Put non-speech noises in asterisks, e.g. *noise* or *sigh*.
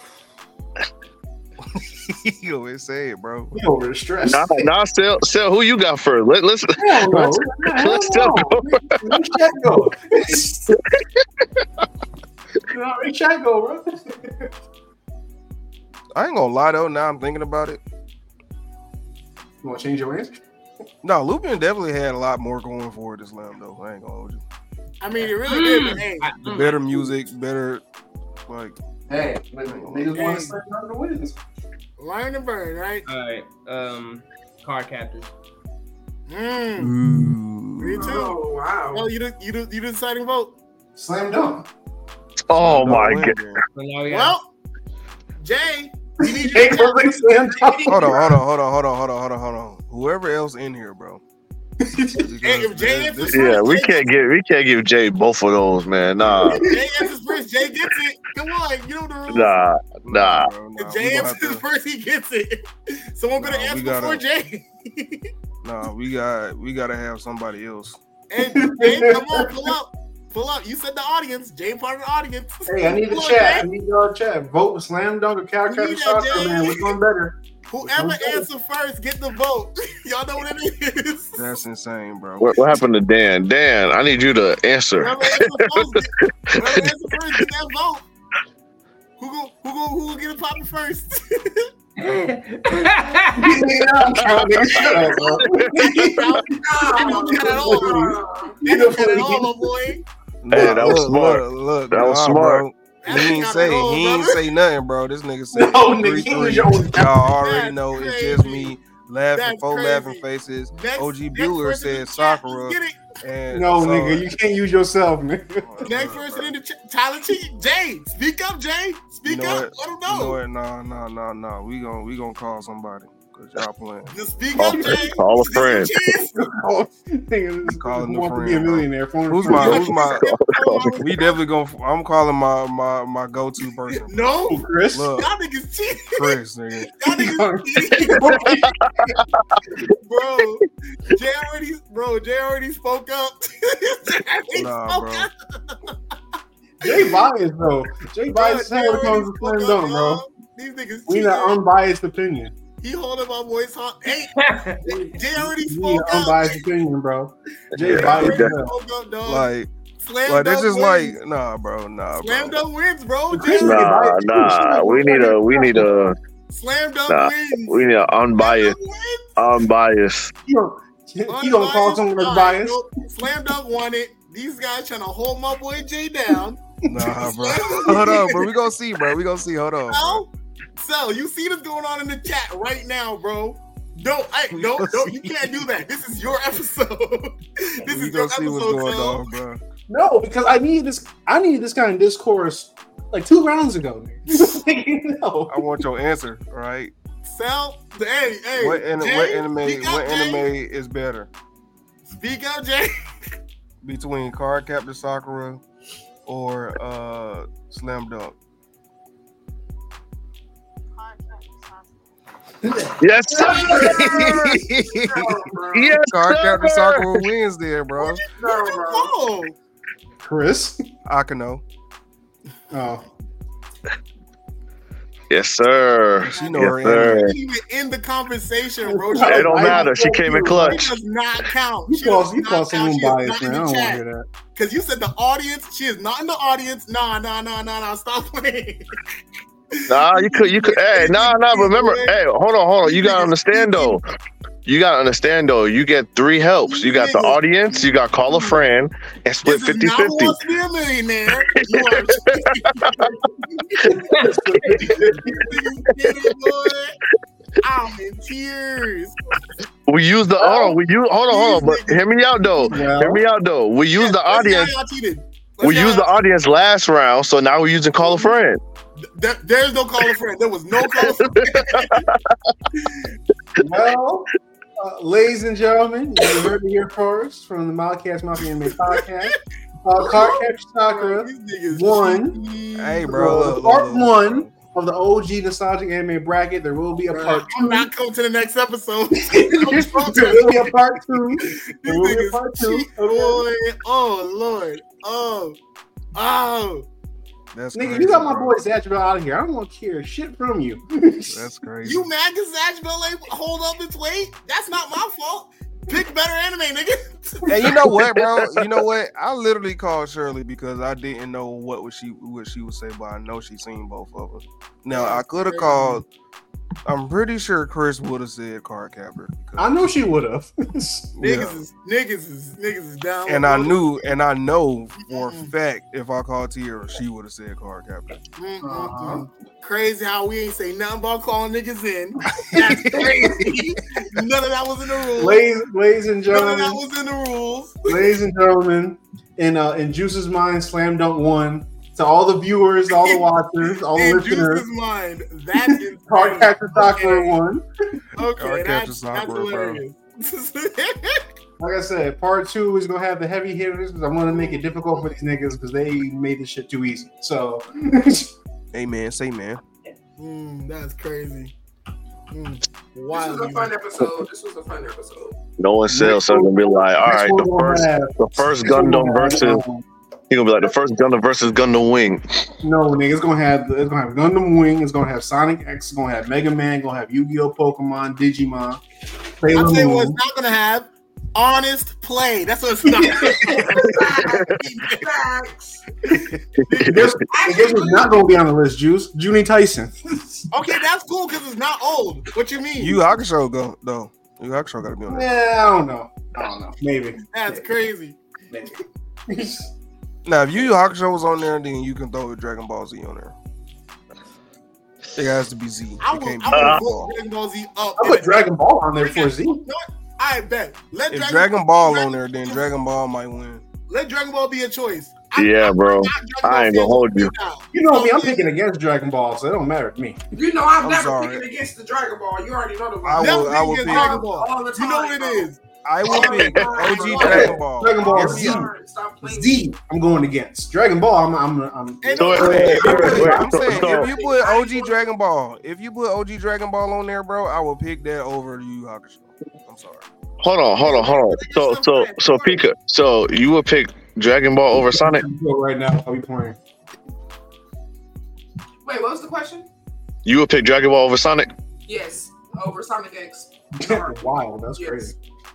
you always say it, bro. We over the stress. Nah, nah, sell, sell. Who you got first? Let, let's. Hell no. Let's- Hell let's no. still go. *laughs* Let Shaq go. *laughs* No, Let Shaq go, bro. I ain't gonna lie though. Now I'm thinking about it. You want to change your answer? No, Lupin definitely had a lot more going for it. Islam though. I ain't gonna hold you. I mean, it *laughs* really did. But, hey, I- mm. Better music, better like Hey, niggas want to slam dunk to win. learn and burn, right? All right. Um, car captain. Mm. Me ooh. too. Oh wow. Oh, you do, you do, you do deciding vote. Slam Dunk. Oh Don't my win, god. then. So now we *laughs* got Well, Jay, we need Jay goes like Slam Dunk. *laughs* Hold on, hold on, hold on, hold on, hold on, hold on, hold on. Whoever else in here, *laughs* bro. Hey, if Jay Because answers this- Yeah, we can't get we can't give Jay both of those, man. Nah, Jay answers first, Jay gets it. Come on, you know the rules. nah, nah. bro, nah, we If gonna Jay have answers to- first, he gets it. *laughs* Someone better Nah, we answer gotta- before Jay. Nah, we got we gotta have somebody else. *laughs* Hey, Jay, come on, pull up. Pull up. You said the audience. Jay part of the audience. Hey, I need the Pull up, chat. I Jay. need y'all chat. Vote with Slam Dunk or Cal We Captain need that, Soccer, Jay. man. Which one better? Whoever answers first, get the vote. *laughs* Y'all know what it is. That's insane, bro. What, what happened to Dan? Dan, I need you to answer. Whoever answers first, *laughs* get- whoever answers first, get that vote. Who go, who go, who will get it popping first? it. I'm *laughs* counting. Shut up, *laughs* bro. Don't count it all. You Don't know, count it all, my boy. Hey, that was smart. Look, look, That was nah, smart. bro. That He ain't count say at all, he ain't brother. say nothing, bro. This nigga said No, nigga, three, he was three. your Y'all own- already That's know it's crazy. just me laughing, That's four crazy. laughing faces, Next- OG next Bueller person said in the chat, Sakura. let's Get and No, so- nigga, you can't use yourself, nigga. *laughs* Oh, it. Next bro, person bro. in the chat. Tyler T. Jay, speak up, Jay. Speak You know up. Let him know. You know what? Nah, nah, nah, nah. We gon' we gonna call somebody because y'all playing. Just speak Call up, Jay. a friend. Call a Give some friend. cheese. Nigga, this Calling who the wants to be a friend, bro. millionaire? Phone Who's a friend. my *laughs* who's my? Oh, I was- We definitely gonna. I'm calling my my my go to person. No, Oh, Chris? Look, y'all niggas cheating. Chris, *laughs* nigga. Y'all niggas cheating. *laughs* bro, Jay already, bro, Jay already spoke up. *laughs* Jay already Nah, spoke bro. up. Jay biased, though. Jay biased Jay when it already comes to spoke Slam up, Dunk, bro. y'all. These niggas We um, need cheating. an unbiased opinion. he holding my voice hot. Hey, Jay already We need an spoke up. unbiased opinion, bro. Jay Yeah, biased, yeah. bro. Spoke up, dog. Like, Slam like that's dunk just wins. like nah, bro, *laughs* nah, Slam bro. dunk wins, bro. The Christmas- Jay- Nah, nah. We need a we need a Slam dunk Nah, wins. we need an unbiased Slam dunk wins. unbiased. He gonna- He he gonna call Unbiased. someone that's Nah, biased. nope. Slam dunk won it. These guys trying to hold my boy Jay down. Nah, bro. Hold on, bro. We gonna see, bro. We gonna see. Hold on. bro. So, *laughs* so you see this going on in the chat right now, bro. Don't, I, don't, don't. You can't do that. This is your episode. *laughs* this We is your gonna episode. see what's going Kel. on, bro. No, because I need this. I needed this kind of discourse like two rounds ago. nigga. *laughs* no. I want your answer, all right? Sal, hey, hey. What, an- Jay, what anime? speak What up, Jay. anime is better Speak up, Jay. between Card Captor Sakura or uh, Slam Dunk? Yes, sir. *laughs* No, bro. *laughs* yes, Card Captor sir. Sakura wins there, bro. No, bro. Oh, Chris. Akano. Oh. Yes, sir. She know Yes, her sir. she even in the conversation, bro. She, It don't matter. She came in clutch. she does not count. You She call, does you not call count. someone She is biased, not in man. I don't the want to chat. hear Because you said the audience. She is not in the audience. Nah, nah, nah, nah, nah. Stop playing. Nah, you could, you could. Hey, nah, nah. Remember, hey, hold on, hold on. You gotta understand though. you gotta understand though, you get three helps. You got the audience, you got call a friend, and split This is 50 not Who 50. Wants to be a millionaire. You are kidding, *laughs* boy. *laughs* I'm in tears. We use the oh, we use hold on, hold on, but hear me out though. Hear me out though. We use the Let's see how audience. y'all cheated. Let's We see how used the y'all- audience last round, so now we're using call a friend. There, there's no call a friend. There was no call. a friend. Well, uh, ladies and gentlemen, you heard it here first from the Mildcast Mafia Anime Podcast. Uh, Card Capture *laughs* Sakura, These niggas One. cheating. Hey, bro. look, look, part look. one of the OG nostalgic anime bracket. There will be a part I'm two. not coming to the next *laughs* episode. there will be a part two. This There will be a nigga's part two. cheating, boy. Oh Lord. Oh. Oh. That's Nigga, crazy, you got my bro. boy Zatchbell out of here. I don't want to hear shit from you. *laughs* That's crazy. You mad because Asheville ain't hold up its weight? That's not my fault. Pick better anime, nigga. Hey, you know what, bro? You *laughs* know what? I literally called Shirley because I didn't know what was she what she would say, but I know she seen both of us. Now I could have called. I'm pretty sure Chris would have said card capper. because- I know she would have. Niggas is niggas is niggas is down. Mm, And I knew, and I know for a Mm-mm. fact if I called Tierra, she would have said card capper. Mm-mm-mm. mm, Crazy how we ain't say nothing about calling niggas in. That's crazy. None of that was in the *laughs* rules. ladies, ladies and None of that gentlemen, was in the rules. ladies and gentlemen, in uh, in Juice's mind, Slam Dunk one to all the viewers, all the watchers, all the In Juice's listeners. mind, *laughs* that's insane. Card Capture Sakura Okay. one. Okay, Card that's, captures that's awkward, bro. hilarious. Like I said, part two is gonna have the heavy hitters because I want to make it difficult for these niggas because they made this shit too easy. So *laughs* Amen. Say man. Mm, that's crazy. Mm, This wild was a music. fun episode. This was a fun episode. No one sells, so it's gonna be like, all right, the first, the first Gundam versus he gonna be like the first Gundam versus Gundam Wing. No, nigga, it's gonna have it's gonna have Gundam Wing, it's gonna have Sonic X, it's gonna have Mega Man, gonna have Yu-Gi-Oh, Pokemon, Digimon, Sailor I'll tell you what Moon. it's not gonna have. Honest play. That's what it's not. Facts. *laughs* Guess- I guess it's not gonna be on the list, Juice. Junie *laughs* Tyson. okay, that's cool because it's not old. What you mean? You Hakusho go though. You Hakusho got to be on that. Yeah, I don't know. I don't know. Maybe. that's crazy. Maybe. Now, if Yu Yu Hakusho was on there, then you can throw Dragon Ball Z on there. It has to be Z. I It will. can't be Dragon Ball. I will vote Dragon Ball Z up. I put Dragon Ball on there for Z. I bet. Let If Dragon, Dragon Ball on there, then Dragon Ball might win. let Dragon Ball be a choice. Yeah, bro. I'm Dragon I Ball ain't gonna fan. hold you. You know me, I'm picking against Dragon Ball, so it don't matter to me. You know I'm, I'm never sorry. picking against the Dragon Ball. You already know the I Never will. I pick will against pick. Dragon Ball. All the time, You know what it bro. is. I will pick OG Dragon Ball. Dragon Ball Every Z. year. Stop playing. Z, I'm going against Dragon Ball. I'm, I'm, I'm. Ain't So, no- wait, wait, wait, wait, wait. I'm saying So- if you put OG Dragon Ball, if you put OG Dragon Ball on there, bro, I will pick that over Yu Yu Hakusho. I'm sorry. Hold on, hold on, hold on. So, so, so, Pika, so you would pick Dragon Ball over Sonic? right now. I'll be playing. *laughs* Wait, what was the question? You would pick Dragon Ball over Sonic? Yes, over Sonic X. wow, that's Yes. crazy. *laughs*